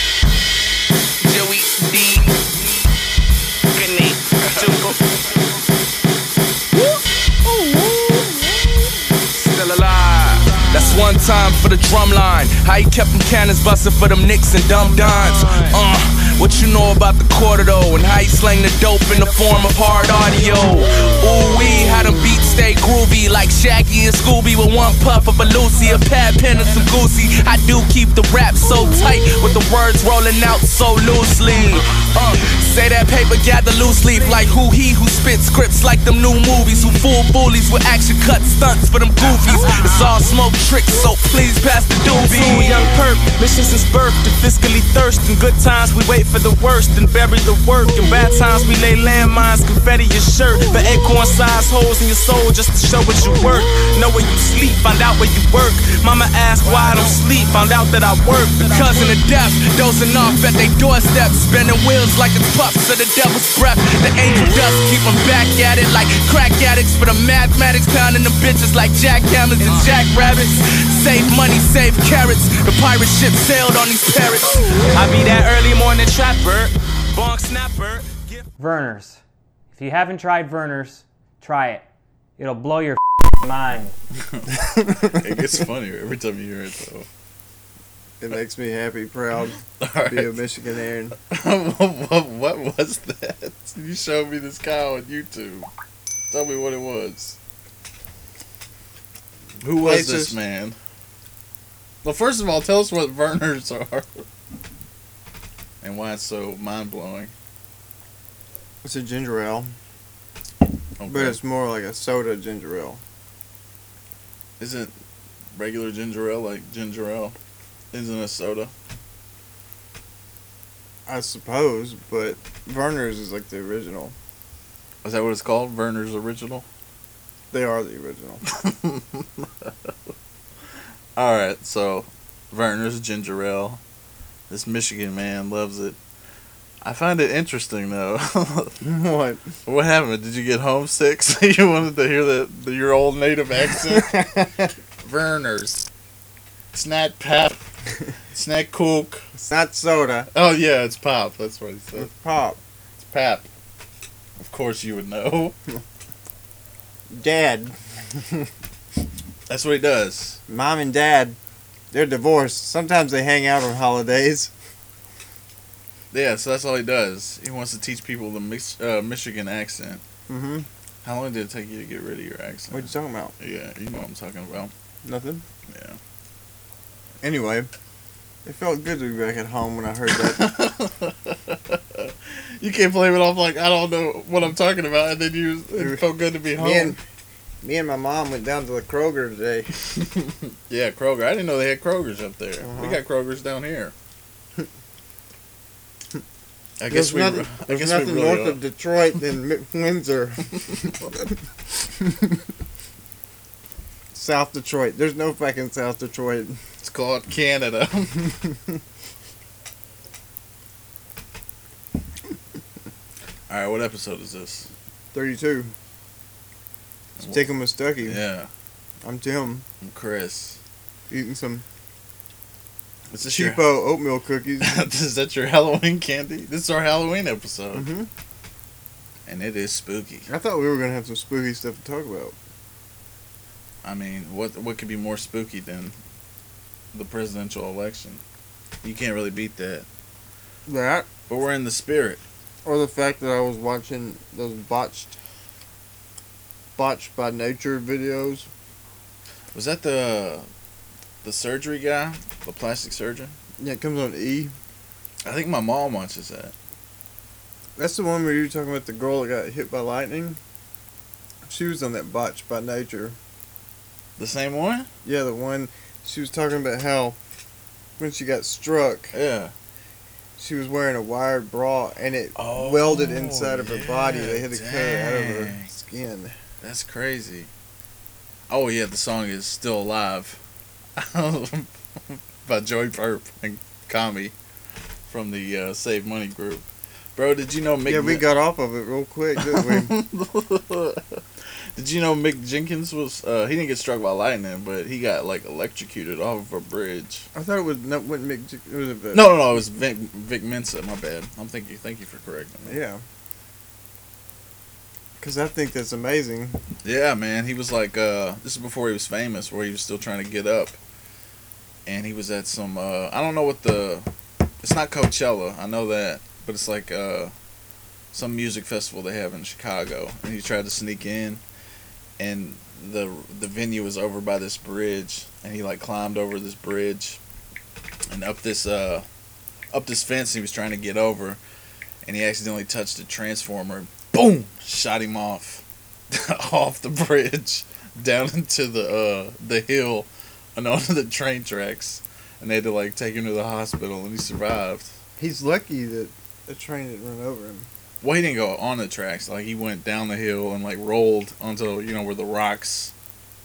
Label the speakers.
Speaker 1: Joey D. Grenade. Jumbo. Still alive. That's one time for the drum line. How you kept them cannons busting for them nicks and dumb dimes. Uh, what you know about the quarter though, and how you slang the dope in the form of hard audio. Ooh wee, how them beats stay groovy like Shaggy and Scooby with one puff of a Lucy, a Pat Pen and some Goosey. I do keep the rap so tight with the words rolling out so loosely. Uh, say that paper gather loose leaf like who he who spits scripts like them new movies who fool bullies with action cut stunts for them goofies. It's all smoke tricks, so please pass the doobie.
Speaker 2: Two young perp, mission since birth to fiscally thirst. In good times, we wait for the worst and bury the work. In bad times, we lay landmines, confetti your shirt. For acorn size holes in your soul just to show what you work. Know where you sleep, find out where you work. Mama asked why I don't sleep, found out that I work. Because
Speaker 1: cousin of death, dozing off at their doorstep, spinning wheels like it's puffs of the devil's breath. The angel dust keep 'em back at it like crack addicts for the mathematics, pounding them bitches like jackhammers and jackrabbits. Save money, save carrots. The pirate ship sailed on these parrots.
Speaker 2: I be that early morning trapper, bonk snapper. gift-
Speaker 3: Verner's. If you haven't tried Verner's, try it. It'll blow your mind.
Speaker 4: It gets funnier every time you hear it, though.
Speaker 5: It makes me happy, proud
Speaker 4: All
Speaker 5: to be a
Speaker 4: right.
Speaker 5: Michiganarian.
Speaker 4: what, what was that? You showed me this cow on YouTube. Tell me what it was. Who was
Speaker 5: It's
Speaker 4: this
Speaker 5: just-
Speaker 4: man? Well, first of all, tell us what Verners are and why it's so mind blowing.
Speaker 5: It's a ginger ale, but
Speaker 4: Okay.
Speaker 5: it's more like a soda ginger ale.
Speaker 4: Isn't regular ginger ale like ginger ale? Isn't a soda?
Speaker 5: I suppose, but Verner's is like the original.
Speaker 4: Is that what it's called? Verner's Original?
Speaker 5: They are the original.
Speaker 4: All right, so Verner's ginger ale. This Michigan man loves it. I find it interesting though.
Speaker 5: what?
Speaker 4: what happened? Did you get homesick? So you wanted to hear that the, your old native accent? Verner's. It's not pop. It's not coke.
Speaker 5: It's not soda.
Speaker 4: Oh yeah, it's pop. That's what he said.
Speaker 5: It's pop.
Speaker 4: It's pap. Of course you would know.
Speaker 5: Dad.
Speaker 4: That's what he does.
Speaker 5: Mom and dad. They're divorced. Sometimes they hang out on holidays.
Speaker 4: Yeah, so that's all he does. He wants to teach people the mix, uh, Michigan accent.
Speaker 5: Mm-hmm.
Speaker 4: How long did it take you to get rid of your accent?
Speaker 5: What you talking about?
Speaker 4: Yeah, you know what I'm talking about.
Speaker 5: Nothing.
Speaker 4: Yeah.
Speaker 5: Anyway, it felt good to be back at home when I heard that.
Speaker 4: You can't blame it off like I don't know what I'm talking about, and then you it felt good to be home.
Speaker 5: me and me and my mom went down to the Kroger today.
Speaker 4: yeah, Kroger. I didn't know they had Krogers up there. We
Speaker 5: Uh-huh.
Speaker 4: got Krogers down here. I guess
Speaker 5: there's
Speaker 4: we.
Speaker 5: nothing,
Speaker 4: I
Speaker 5: there's
Speaker 4: guess we
Speaker 5: nothing
Speaker 4: really
Speaker 5: north
Speaker 4: are.
Speaker 5: of Detroit than Mi- Windsor. South Detroit. There's no fucking South Detroit.
Speaker 4: It's called Canada. All right, what episode is this?
Speaker 5: 32. Sticking with Stucky.
Speaker 4: Yeah,
Speaker 5: I'm Tim.
Speaker 4: I'm Chris.
Speaker 5: Eating some
Speaker 4: Is this your
Speaker 5: cheapo oatmeal cookies.
Speaker 4: is that your Halloween candy? This is our Halloween episode,
Speaker 5: Mhm.
Speaker 4: Mm-hmm. and it is spooky.
Speaker 5: I thought we were gonna have some spooky stuff to talk about.
Speaker 4: I mean, what what could be more spooky than the presidential election? You can't really beat that.
Speaker 5: That
Speaker 4: But we're in the spirit.
Speaker 5: or the fact that I was watching those botched, botched by nature videos.
Speaker 4: Was that the the surgery guy, the plastic surgeon?
Speaker 5: Yeah, it comes on E.
Speaker 4: I think my mom watches that.
Speaker 5: That's the one where you were talking about the girl that got hit by lightning. She was on that botch by nature.
Speaker 4: The same one?
Speaker 5: Yeah, the one she was talking about how when she got struck,
Speaker 4: Yeah.
Speaker 5: she was wearing a wired bra and it welded inside of her body.
Speaker 4: yeah,
Speaker 5: They had to cut it out of her
Speaker 4: dang.
Speaker 5: skin.
Speaker 4: That's crazy. Oh yeah, the song is still alive. By Joey Perp and Kami from the uh, Save Money group. Bro, did you know Mick?
Speaker 5: yeah, we
Speaker 4: Mi-
Speaker 5: got off of it real quick, didn't we?
Speaker 4: Did you know Mick Jenkins was? Uh, he didn't get struck by lightning, but he got like electrocuted off of a bridge.
Speaker 5: I thought it was not what Mick. J- It was a bit.
Speaker 4: No, no, no. It was Vic, Vic Mensa. My bad. I'm thinking. Thank you for correcting me.
Speaker 5: Yeah. Because I think that's amazing.
Speaker 4: Yeah, man. He was like, uh, this is before he was famous, where he was still trying to get up. And he was at some, uh, I don't know what the, it's not Coachella, I know that, but it's like uh, some music festival they have in Chicago. And he tried to sneak in, and the the venue was over by this bridge, and he like climbed over this bridge, and up this uh, up this fence he was trying to get over, and he accidentally touched a transformer. Boom! Shot him off. off the bridge down into the uh, the hill and onto the train tracks, and they had to like take him to the hospital, and he survived.
Speaker 5: He's lucky that the train didn't run over him.
Speaker 4: Well, he didn't go on the tracks; like he went down the hill and like rolled onto you know where the rocks.